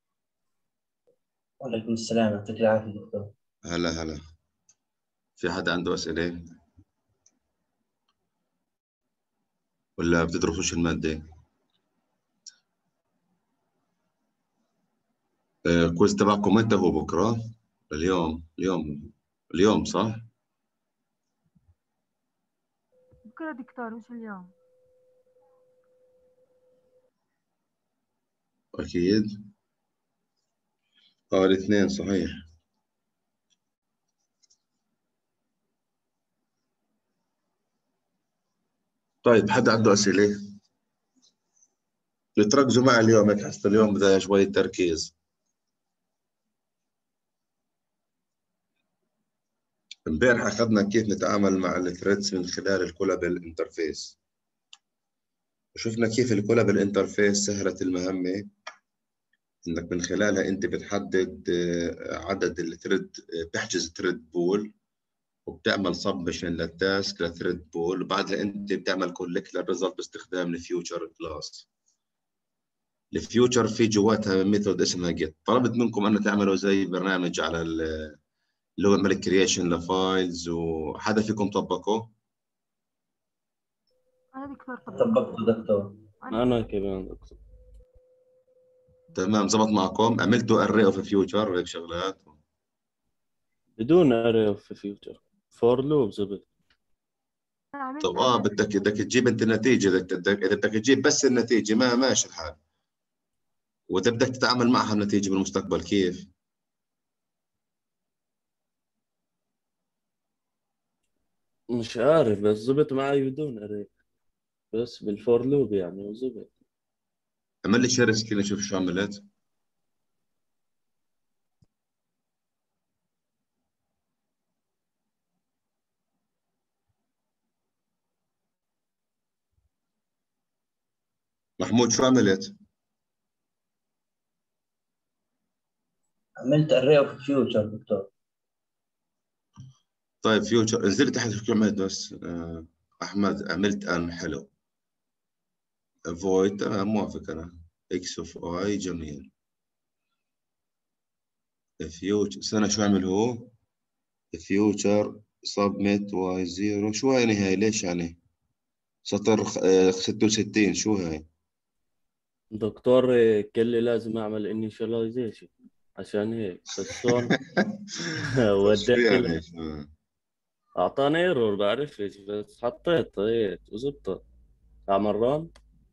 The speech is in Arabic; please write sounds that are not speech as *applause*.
وعليكم السلام يعطيك العافية دكتور هلا هلا في حد عنده أسئلة؟ ولا بتدرسوش المادة؟ الكويز تبعكم متى هو بكرة؟ اليوم اليوم اليوم صح؟ بكرة دكتور مش اليوم أكيد. آه الاثنين صحيح. طيب حد عنده أسئلة؟ تركزوا معي اليوم هيك حسيت اليوم بدها شوية تركيز امبارح أخذنا كيف نتعامل مع الثريدز من خلال الكولابل انترفيس. وشفنا كيف الكولابل انترفيس سهلت المهمة. إنك من خلالها أنت بتحدد آه، عدد الثريد بتحجز ثريد بول وبتعمل سبمشن للتاسك لثريد بول وبعدها أنت بتعمل كولكت للريزلت باستخدام الفيوتشر كلاس الفيوتشر في جواتها ميثود اسمها جيت طلبت منكم أنه تعملوا زي برنامج على اللي هو عمل كرييشن لفايلز وحدا فيكم طبقه؟ أنا دكتور طبقته دكتور. أنا كمان دكتور تمام زبط معكم. عملتوا اري اوف فيوتشر وهيك شغلات. بدون اري اوف فيوتشر فور لوب زبط. طب آه بدك بدك تجيب أنت النتيجة. إذا بدك تجيب بس النتيجة ما ماشي الحال وإذا بدك تتعامل معها النتيجه بالمستقبل كيف؟ مش عارف بس زبط معي بدون اري بس بالفور لوب يعني وزبط. عمل لي شير سكرين أشوف شو عملت؟ محمود شو عملت؟ عملت array of future دكتور. طيب فيوتشر انزل تحت شو عملت بس أحمد عملت أن حلو. avoid تمام موافق أنا x of i جميل the future. سنة شو عمل هو؟ The future submit y 0 شو هاي يعني نهاية ليش يعني؟ سطر 66 آه، شو هاي؟ دكتور آه، قال لي لازم أعمل initialization. عشان هيك. بس هون *laughs* يعني أعطاني ايرور بعرفش. بس حطيت إيه وزبطت. أعمل ران